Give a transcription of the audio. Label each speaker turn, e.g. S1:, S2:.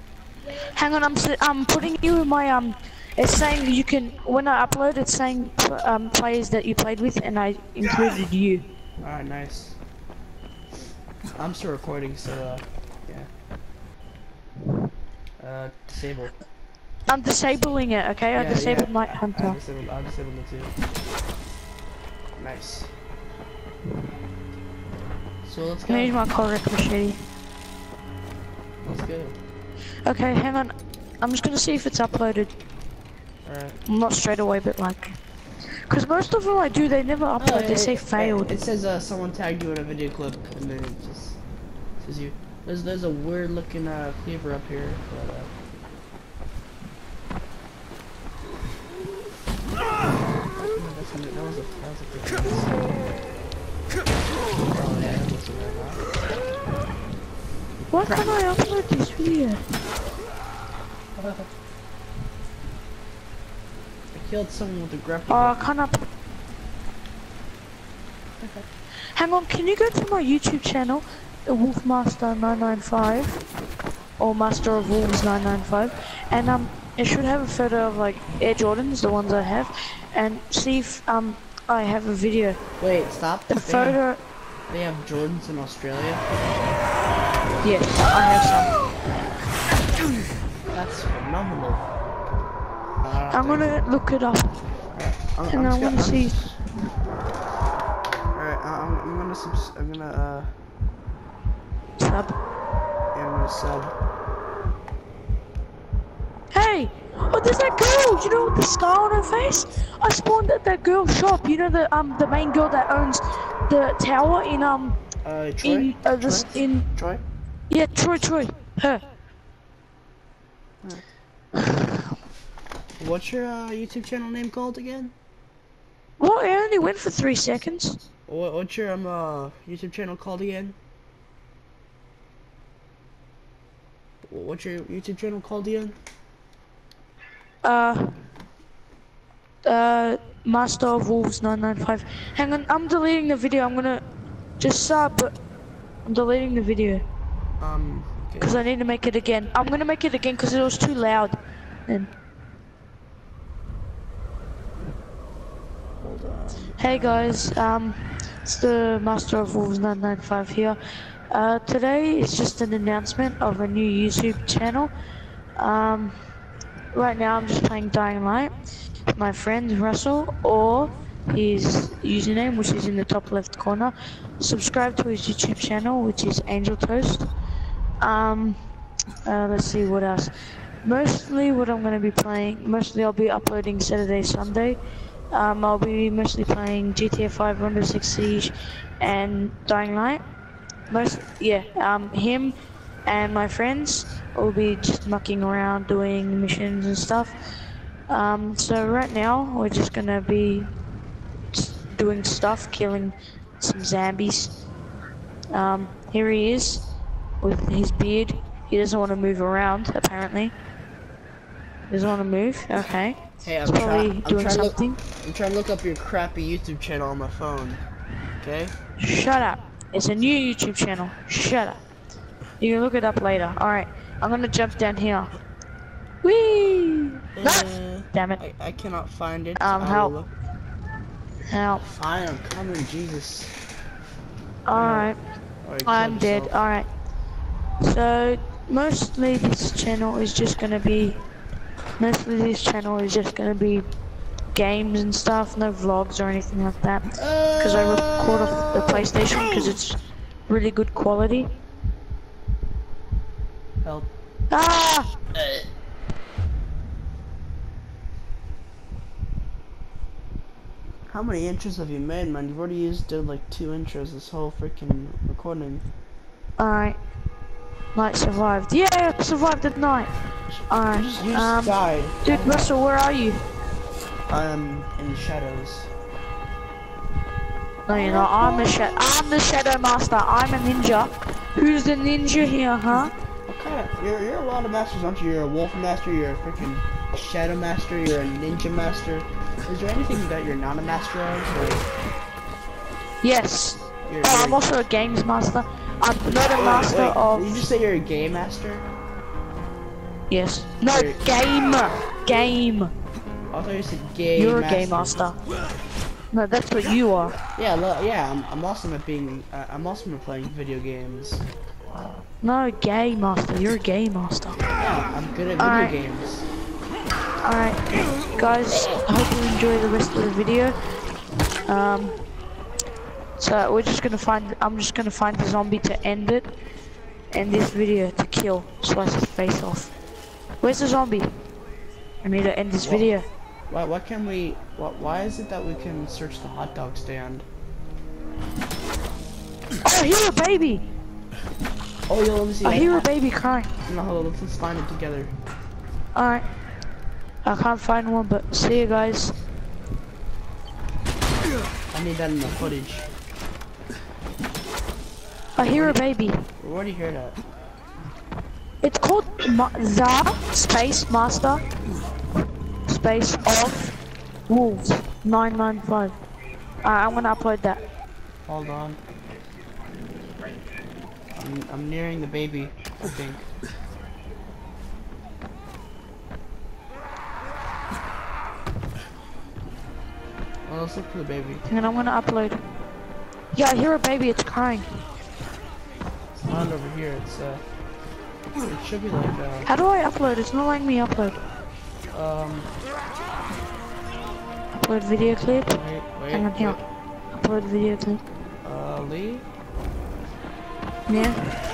S1: Hang on, I'm I'm putting you in my um. It's saying you can when I upload. It's saying um players that you played with, and I included you.
S2: Alright, nice. I'm still recording, so, uh, yeah. Uh, disable.
S1: I'm disabling it. Okay, I
S2: Yeah,
S1: disabled
S2: yeah.
S1: Night
S2: I
S1: Hunter.
S2: disabled, I disabled it too. Nice. So let's
S1: Can I
S2: go.
S1: my correct machete?
S2: Let's go.
S1: Okay, hang on. I'm just gonna see if it's uploaded.
S2: Alright.
S1: Not straight away, but like. Because most of them I do, they never upload.
S2: Oh,
S1: they
S2: it-
S1: say failed.
S2: It, says uh, someone tagged you in a video clip, and then it just says you. There's there's a weird looking uh, cleaver up here. But, uh, that's a- that was a that was a good one. Yeah, that wasn't that bad.
S1: Why can't I upload this video?
S2: Killed someone with a grappling.
S1: Oh, I can't up. Hang on, can you go to my YouTube channel, uh, Wolfmaster995, or Master of Wolves 995, and um, it should have a photo of like Air Jordans, the ones I have, and see if um I have a video.
S2: Wait, stop.
S1: The
S2: They have-
S1: photo,
S2: They have Jordans in Australia.
S1: yes, I have some.
S2: That's phenomenal.
S1: I'm gonna look it up.
S2: I'm,
S1: and I wanna see-
S2: Alright, I'm, I'm gonna subs. I'm gonna uh.
S1: Sub.
S2: Yeah, I'm gonna sub.
S1: Hey! Oh, there's that girl! You know, with the scar on her face? I spawned at that girl's shop. You know, the um the main girl that owns the tower in um
S2: Uh, Troy?
S1: in uh, this
S2: Troy?
S1: in
S2: Troy?
S1: yeah Troy Troy her.
S2: What's your uh, YouTube channel name called again?
S1: Well, I only went for three seconds.
S2: What, what's your um, uh, YouTube channel called again? What's your YouTube channel called again?
S1: Uh. Uh, Master of Wolves 995. Hang on, I'm deleting the video. I'm gonna just but I'm deleting the video
S2: Um, okay.
S1: because I need to make it again. I'm gonna make it again because it was too loud. And
S2: Hold on.
S1: Hey guys, um, it's the Master of Wolves 995 here. Uh, today is just an announcement of a new YouTube channel. Um, right now I'm just playing Dying Light. My friend Russell, or his username, which is in the top left corner. Subscribe to his YouTube channel, which is Angel Toast. Um, uh, let's see what else. Mostly what I'm going to be playing, mostly I'll be uploading Saturday, Sunday. Um, I'll be mostly playing GTA 5, Rainbow Six Siege, and Dying Light. Most, yeah, um, him and my friends will be just mucking around doing missions and stuff. Um, so right now we're just gonna be doing stuff, killing some zombies. Um, here he is with his beard. He doesn't want to move around apparently. Doesn't want to move. Okay.
S2: Hey, I'm, try- I'm trying to look. I'm trying to look up your crappy YouTube channel on my phone. Okay.
S1: Shut up. It's a new YouTube channel. Shut up. You can look it up later. Alright. I'm gonna jump down here. Whee! No!
S2: Uh,
S1: Damn it.
S2: I, I cannot find it.
S1: Um, help.
S2: look.
S1: Help.
S2: Fine, I'm coming. Jesus.
S1: Alright.
S2: Kill
S1: I'm dead. Alright. So, mostly this channel is just gonna be... Mostly this channel is just gonna be games and stuff, no vlogs or anything like that. Because I record off the PlayStation because it's really good quality.
S2: Help.
S1: Ah!
S2: How many intros have you made, man? You've already used uh, like two intros this whole freaking recording.
S1: Alright. Night survived. Yeah, I survived at night. Alright.
S2: you just
S1: Um,
S2: died.
S1: dude, Russell, where are you?
S2: I'm in the shadows.
S1: No, you're not. I'm the shadow. I'm the shadow master. I'm a ninja. Who's the ninja here, huh?
S2: Of? You're you're a lot of masters, aren't you? You're a wolf master. You're a freaking shadow master. You're a ninja master. Is there anything that you're not a master of? Or
S1: Yes.
S2: you're,
S1: Oh,
S2: you're
S1: I'm also a games master. I'm not a master
S2: Wait,
S1: of.
S2: Did you just say you're a game master?
S1: Yes. No,
S2: Wait.
S1: game. Game.
S2: I thought you said gay.
S1: You're a game master. No, that's what you are.
S2: Yeah, lo- yeah. I'm, I'm awesome at being. Uh, I'm awesome at playing video games.
S1: No, game master. You're a game master.
S2: Yeah, I'm good at video
S1: Alright.
S2: games.
S1: Alright, guys, I hope you enjoy the rest of the video. Um, so we're just gonna find, I'm just gonna find the zombie to end it, end this video to kill, slice his face off. Where's the zombie? I need to end this video.
S2: Why? Why can we? Why, why is it that we can search the hot dog stand?
S1: Oh, I hear a baby!
S2: Oh, yo, let me see.
S1: I hear a baby crying.
S2: No, hold on. Let's, let's find it together.
S1: Alright. I can't find one, but see you guys.
S2: I need that in the footage.
S1: I hear a baby.
S2: We already heard that.
S1: It's called Ma the Space Master Space of Wolves 995. Alright, I'm gonna upload that.
S2: Hold on. I'm, I'm nearing the baby, I think. Well, let's look for the baby.
S1: And I'm gonna upload. Yeah, I hear a baby, it's crying.
S2: Not over here. It's uh, it should be like uh,
S1: How do I upload? It's not letting me upload.
S2: um.
S1: Upload video clip.
S2: Wait, wait.
S1: Hang on here.
S2: wait.
S1: Upload video clip.
S2: Uh, Lee.
S1: Yeah.